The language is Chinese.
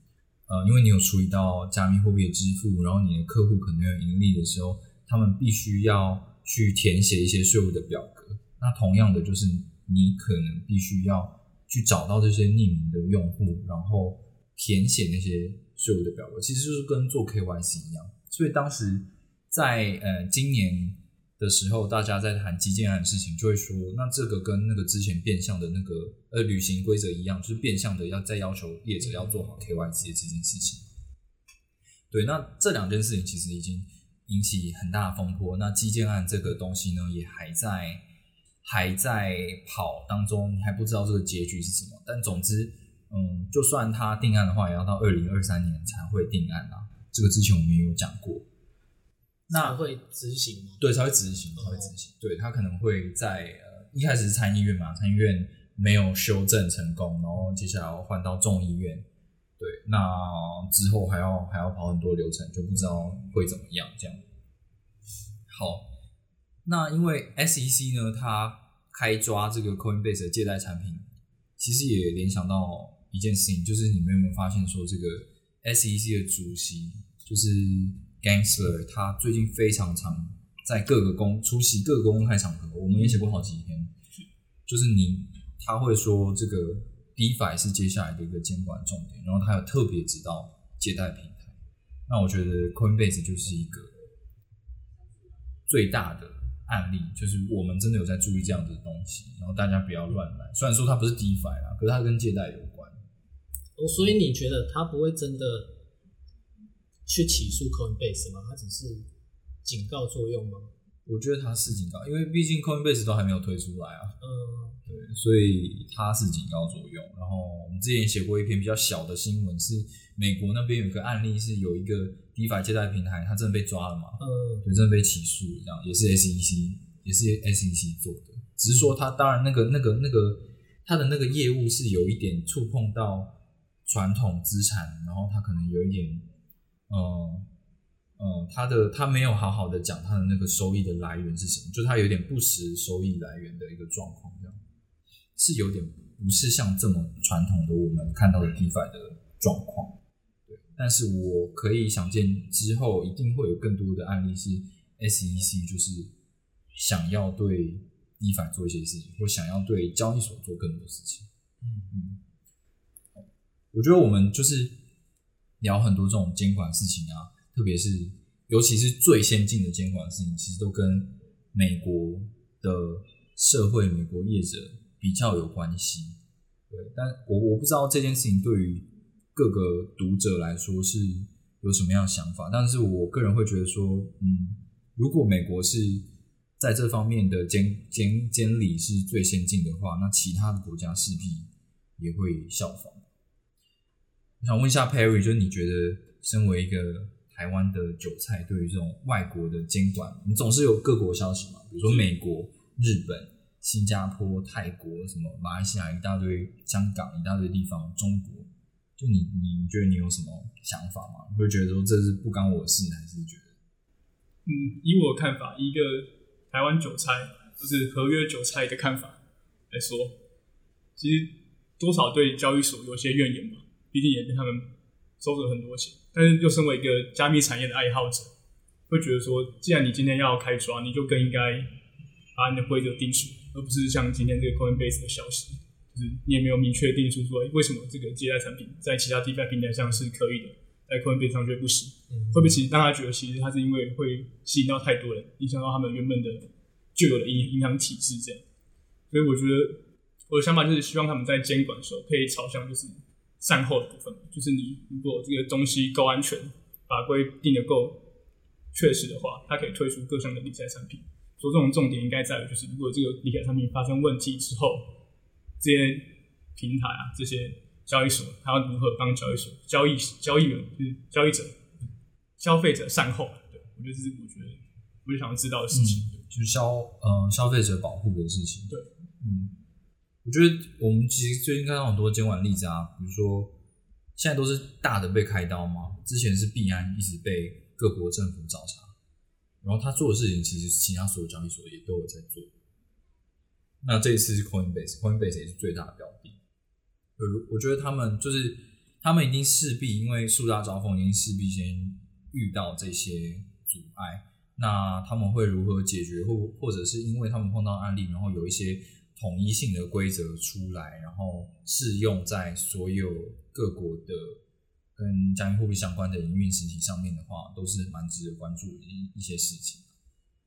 呃，因为你有处理到加密货币的支付，然后你的客户可能有盈利的时候，他们必须要去填写一些税务的表格。那同样的，就是你可能必须要去找到这些匿名的用户，然后填写那些税务的表格，其实就是跟做 KYC 一样。所以当时在呃今年的时候，大家在谈基建案的事情，就会说，那这个跟那个之前变相的那个呃履行规则一样，就是变相的要再要求业者要做好 KYC 这件事情。对，那这两件事情其实已经引起很大的风波。那基建案这个东西呢，也还在还在跑当中，还不知道这个结局是什么。但总之，嗯，就算它定案的话，也要到二零二三年才会定案啊。这个之前我们也有讲过。那才会执行吗？对，才会执行，才会执行。对他可能会在呃一开始是参议院嘛，参议院没有修正成功，然后接下来要换到众议院，对，那之后还要还要跑很多流程，就不知道会怎么样这样。好，那因为 SEC 呢，它开抓这个 Coinbase 的借贷产品，其实也联想到一件事情，就是你们有没有发现说，这个 SEC 的主席就是 Gangster，他最近非常常在各个公出席各个公开场合，我们也写过好几篇，就是你他会说这个 DeFi 是接下来的一个监管重点，然后他有特别指到借贷平台，那我觉得 Coinbase 就是一个最大的案例，就是我们真的有在注意这样子的东西，然后大家不要乱来。虽然说它不是 DeFi 啦，可是它跟借贷有关。哦，所以你觉得他不会真的去起诉 Coinbase 吗？它只是警告作用吗？我觉得它是警告，因为毕竟 Coinbase 都还没有推出来啊，嗯，对，所以它是警告作用。然后我们之前写过一篇比较小的新闻，是美国那边有个案例，是有一个 DeFi 借贷平台，它真的被抓了嘛？嗯，对，真的被起诉，这样也是 SEC，也是 SEC 做的。只是说它当然那个那个那个它的那个业务是有一点触碰到传统资产，然后它可能有一点，嗯嗯，他的他没有好好的讲他的那个收益的来源是什么，就他有点不实收益来源的一个状况，这样是有点不是像这么传统的我们看到的 DeFi 的状况。对，但是我可以想见之后一定会有更多的案例是 SEC 就是想要对 DeFi 做一些事情，或想要对交易所做更多事情。嗯嗯，我觉得我们就是聊很多这种监管事情啊，特别是尤其是最先进的监管事情，其实都跟美国的社会、美国业者比较有关系。对，但我我不知道这件事情对于各个读者来说是有什么样的想法，但是我个人会觉得说，嗯，如果美国是在这方面的监监监理是最先进的话，那其他的国家势必也会效仿。我想问一下 Perry，就是你觉得身为一个台湾的韭菜，对于这种外国的监管，你总是有各国消息嘛？比如说美国、日本、新加坡、泰国，什么马来西亚一大堆，香港一大堆地方，中国，就你你你觉得你有什么想法吗？你会觉得说这是不干我的事，还是觉得嗯，以我的看法，一个台湾韭菜，就是合约韭菜的看法来说，其实多少对交易所有些怨言嘛，毕竟也被他们收了很多钱。但是，又身为一个加密产业的爱好者，会觉得说，既然你今天要开抓，你就更应该把你的规则定出，而不是像今天这个 Coinbase 的消息，就是你也没有明确定出说，为什么这个借贷产品在其他 DeFi 平台上是可以的，在 Coinbase 上却不行？会不会其实让他觉得，其实他是因为会吸引到太多人，影响到他们原本的旧有的银银行体制这样？所以我觉得我的想法就是希望他们在监管的时候可以朝向就是善后的部分，就是你如果这个东西够安全，法规定的够确实的话，它可以推出各项的理财产品。所以这种重点应该在于，就是如果这个理财产品发生问题之后，这些平台啊，这些交易所，它要如何帮交易所交易交易员就是交易者消费者善后？对我觉得这是我觉得我就想要知道的事情。就是消呃消费者保护的事情。对，嗯，我觉得我们其实最近看到很多监管例子啊，比如说现在都是大的被开刀嘛，之前是币安一直被各国政府找茬，然后他做的事情其实其他所有交易所也都有在做。那这一次是 Coinbase，Coinbase 也是最大的标的。呃，我觉得他们就是他们已经势必因为树大招风，已经势必先遇到这些阻碍。那他们会如何解决，或或者是因为他们碰到案例，然后有一些统一性的规则出来，然后适用在所有各国的跟加密货币相关的营运实体上面的话，都是蛮值得关注的一一些事情。